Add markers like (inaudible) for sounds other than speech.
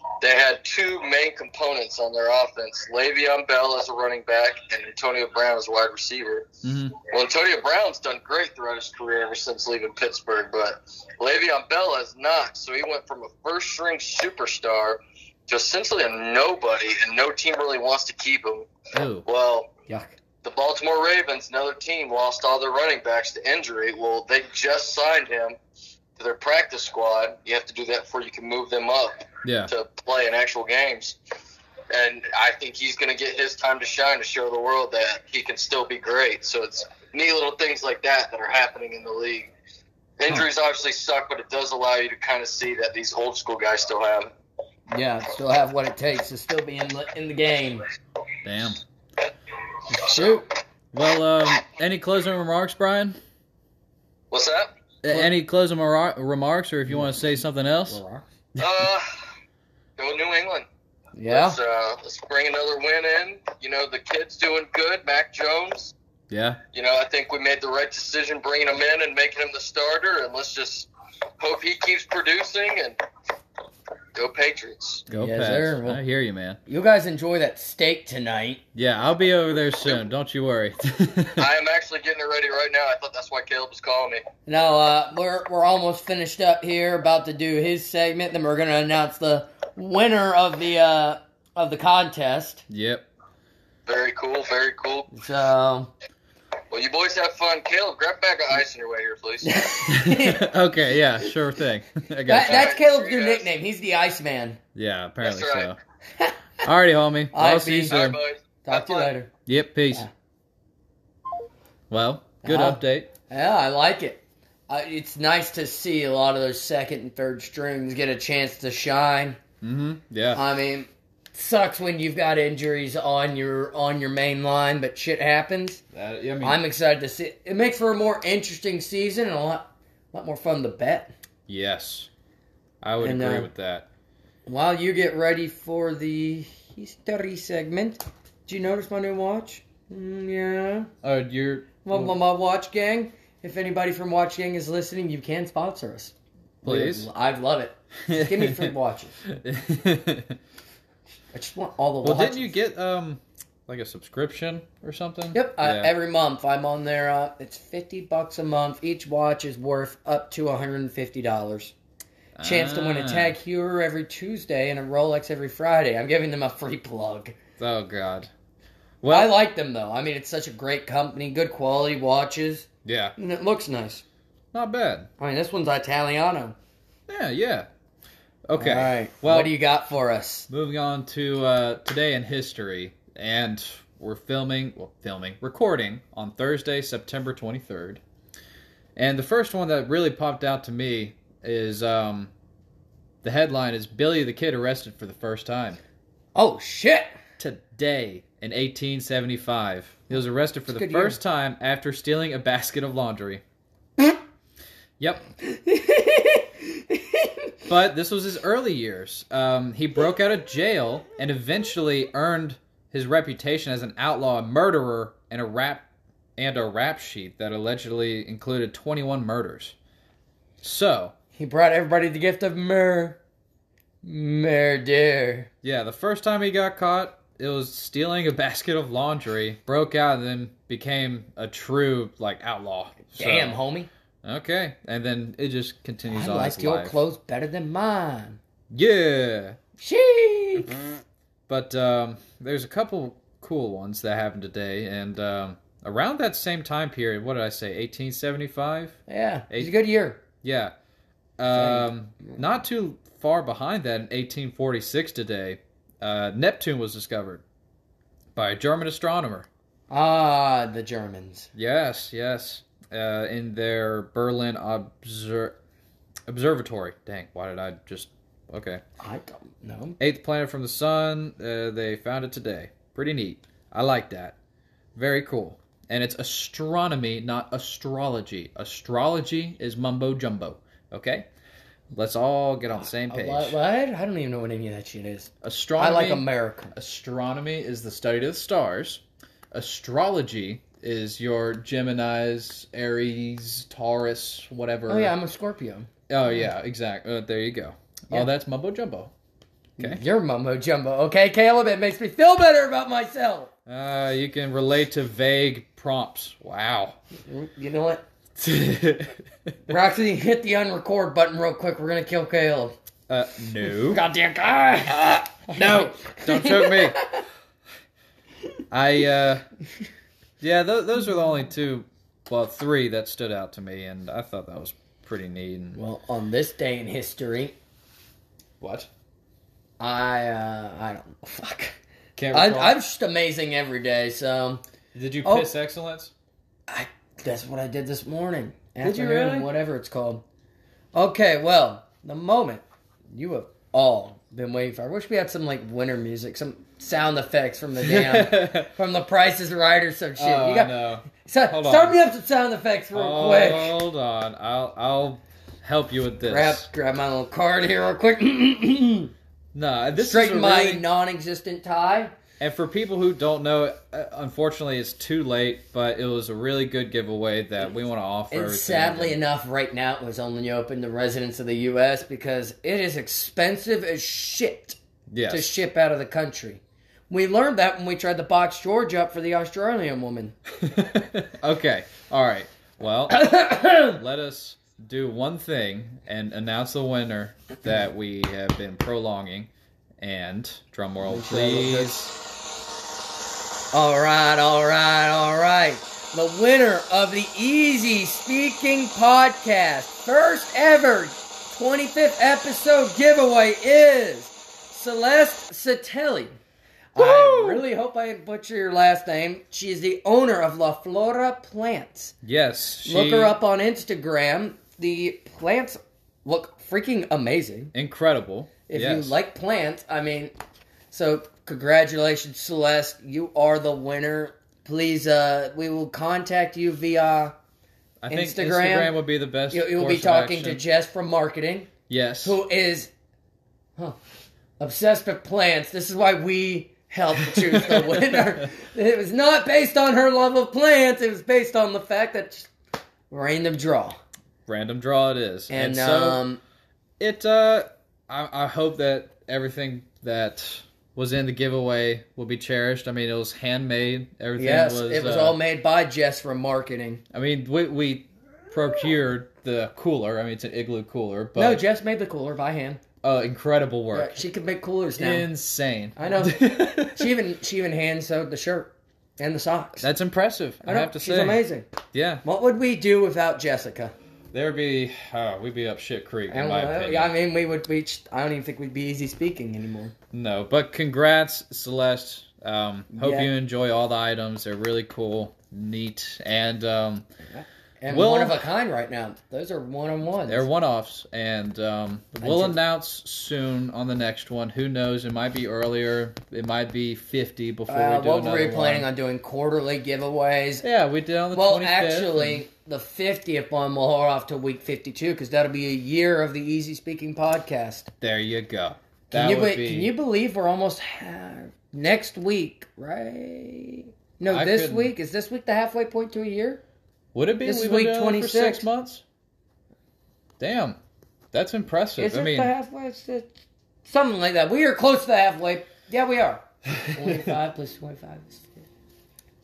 they had two main components on their offense Le'Veon Bell as a running back and Antonio Brown as a wide receiver. hmm Well, Antonio Brown's done great throughout his career ever since leaving Pittsburgh, but Le'Veon Bell has not. So he went from a first string superstar to essentially a nobody, and no team really wants to keep him. Ooh. Well, Yuck. the Baltimore Ravens, another team, lost all their running backs to injury. Well, they just signed him to their practice squad. You have to do that before you can move them up Yeah. to play in actual games. And I think he's going to get his time to shine to show the world that he can still be great. So it's neat little things like that that are happening in the league. Injuries obviously suck, but it does allow you to kind of see that these old school guys still have. it. Yeah, still have what it takes to still be in the, in the game. Damn. Shoot. Well, um, any closing remarks, Brian? What's that? Uh, Any closing mar- remarks, or if you want to say something else? Uh, go New England. Yeah. Let's, uh, let's bring another win in. You know, the kid's doing good, Mac Jones. Yeah. You know, I think we made the right decision bringing him in and making him the starter, and let's just hope he keeps producing and go Patriots. Go Yes, Pats. sir. Well- I hear you, man. You guys enjoy that steak tonight. Yeah, I'll be over there soon. Don't you (laughs) worry. Hmm. I am actually getting it ready right now. I thought that's why Caleb was calling me. Now uh, we're we're almost finished up here, about to do his segment. Then we're gonna announce the winner of the uh, of the contest. yep. (laughs) Very cool, very cool. So Well, you boys have fun. Caleb, grab a bag of ice on your way here, please. that, okay. Yeah. Sure thing. I got. you. that's Caleb's new nickname. He's the Iceman. Yeah. Apparently That's so. right. (laughs) Alrighty, homie. All right, I'll see you peace. All right, soon. boys. Talk to you later. Yep. Peace. Yeah. Well, good Uh-huh. update. Yeah, I like it. Uh, it's nice to see a lot of those second and third strings get a chance to shine. Mm-hmm. Yeah. I mean, sucks when you've got injuries on your on your main line, but shit happens. That- I mean, I'm excited to see. It makes for a more interesting season and a lot, lot more fun to bet. yes, I would And, agree uh, with that. While you get ready for the history segment, did you notice my new watch? Mm, yeah. Oh, you're. Well, my, my watch gang. If anybody from Watch Gang is listening, you can sponsor us. Please. I'd love it. Give me (laughs) free watches. well, I just want all the watches. didn't you get um like a subscription or something? Yep. uh, Yeah. I, every month I'm on there. Uh, it's fifty bucks a month. Each watch is worth up to one hundred and fifty dollars. Chance to win a Ah. Tag Heuer every Tuesday and a Rolex every Friday. I'm giving them a free plug. Oh God. Well, Well, I like them though. I mean, it's such a great company, good quality watches, yeah, and it looks nice. not bad. I mean, this one's Italiano. Yeah, yeah. Okay. All right. Well, what do you got for us? moving on to uh, today in history, and we're filming, well, filming, recording on Thursday, September 23rd. And the first one that really popped out to me is um, the headline is Billy the Kid arrested for the first time Oh shit! today in 1875. He was arrested It's for a the good year. first time after stealing a basket of laundry. (laughs) yep. But this was his early years. Um, he broke out of jail and eventually earned his reputation as an outlaw, a murderer, and a rap and a rap sheet that allegedly included 21 murders. So, he brought everybody the gift of myrrh. Murder. yeah, the first time he got caught, it was stealing a (laughs) basket of laundry, broke out, and then became a true like outlaw. So- Damn, homie. Okay, and then it just continues I on. like his your life. clothes better than mine. Yeah. She. Mm-hmm. But um, there's a couple cool ones that happened today, and um, around that same time period, what did I say, 1875? Yeah, it's a good year. Yeah. Um, not too far behind that, in 1846 today, uh, Neptune was discovered by a German astronomer. Ah, the Germans. Yes, yes. Uh, in their Berlin obser- observatory. Dang, why did I just. Okay. I don't know. Eighth planet from the sun. Uh, they found it today. Pretty neat. I like that. Very cool. And it's astronomy, not astrology. Astrology is mumbo jumbo. Okay, let's all get on the same Uh, page. what? what? I don't even know what any of that shit is. Astronomy. I like America. Astronomy is the study of the stars. Astrology is your Gemini's, Aries, Taurus, whatever. Oh yeah, I'm a Scorpio. Oh yeah, exactly. Uh, there you go. Yeah. Oh, that's mumbo jumbo. Okay. You're mumbo jumbo. Okay, Caleb, it makes me feel better about myself. Uh, you can relate to vague prompts. Wow. (laughs) You know what? Roxy, hit the unrecord button real quick. We're gonna kill Caleb. uh, (laughs) no. Goddamn guy. No, don't choke me. I uh, yeah, th- those are the only two, well, three that stood out to me, and I thought that was pretty neat. (laughs) And Well, on this day in history, what? I uh, I don't know. Fuck. Can't I, recall. I'm just amazing every day. So Did you Oh. piss excellence? I that's what I did this morning. Did you Afternoon, really? Whatever it's called. Okay, well, the moment you have all been waiting for. I wish we had some like winter music, some sound effects (laughs) from the damn from the Price is Right or some shit. Oh, you got no. so, Hold start on. Oh. me up some sound effects real quick. Hold on. I'll I'll help you with this. Grab grab my little card here real quick. (clears throat) No, this is a Straighten my really- non-existent tie. And for people who don't know, uh, unfortunately, it's too late. But it was a really good giveaway that we want to offer. And everything. sadly enough, right now it was only open to residents of the U.S. because it is expensive as shit yes. to ship out of the country. We learned that when we tried to box George up for the Australian woman. (laughs) okay. All right. (coughs) Well, let us do one thing and announce the winner that we have been prolonging. And drum roll, please. All right, all right, all right. The winner of the Easy Speaking Podcast, first ever 25th episode giveaway is Celeste Satelli. I Woo! really hope I didn't butcher your last name. She is the owner of La Flora Plants. Yes. She, Look her up on Instagram. The plants look freaking amazing. Incredible. If yes. you like plants, I mean, so congratulations, Celeste. You are the winner. Please, uh, we will contact you via. I think Instagram, Instagram would be the best. You, you will course be of talking to action. Jess from marketing, yes. who is huh, obsessed with plants. This is why we helped choose the (laughs) winner. It was not based on her love of plants. It was based on the fact that just random draw. Random draw it is. And, so um, it. Uh, I, I hope that everything that was in the giveaway will be cherished. I mean, it was handmade. Everything yes, was. it was uh, all made by Jess from marketing. I mean, we, we procured the cooler. I mean, it's an igloo cooler, but no, Jess made the cooler by hand. uh, incredible work. She could make coolers now. Insane. I (laughs) know. she she, even she even hand sewed the shirt and the socks. That's impressive. I, know, have to she's say, amazing. yeah, What would we do without Jessica? there would be uh, we'd be up shit creek in And my uh, opinion. yeah, I mean, we would reach. I don't even think we'd be easy speaking anymore. No, but congrats, Celeste. Um, hope Yeah. you enjoy all the items. They're really cool, neat, and um, And Well- one of a kind right now. Those are one on ones. they're one-offs. And um, we'll announce soon on the next one. Who knows? It might be earlier. It might be fifty before Uh, we do what were another we planning one. on doing? Quarterly giveaways. Yeah, we did on the Well, 25th, actually, and- the fiftieth one will hold off till week fifty-two because that'll be a year of the Easy Speaking podcast. there you go. Can That you, would be- be. can you believe we're almost ha- next week, right? No, I this couldn't- week is this week the halfway point to a year. would it be? this is We've been week doing it for 26. six months. Damn, that's impressive. Is I it mean, the halfway? It's the- Something like that. We are close to the halfway. Yeah, we (laughs) are. Twenty-five plus twenty-five. Is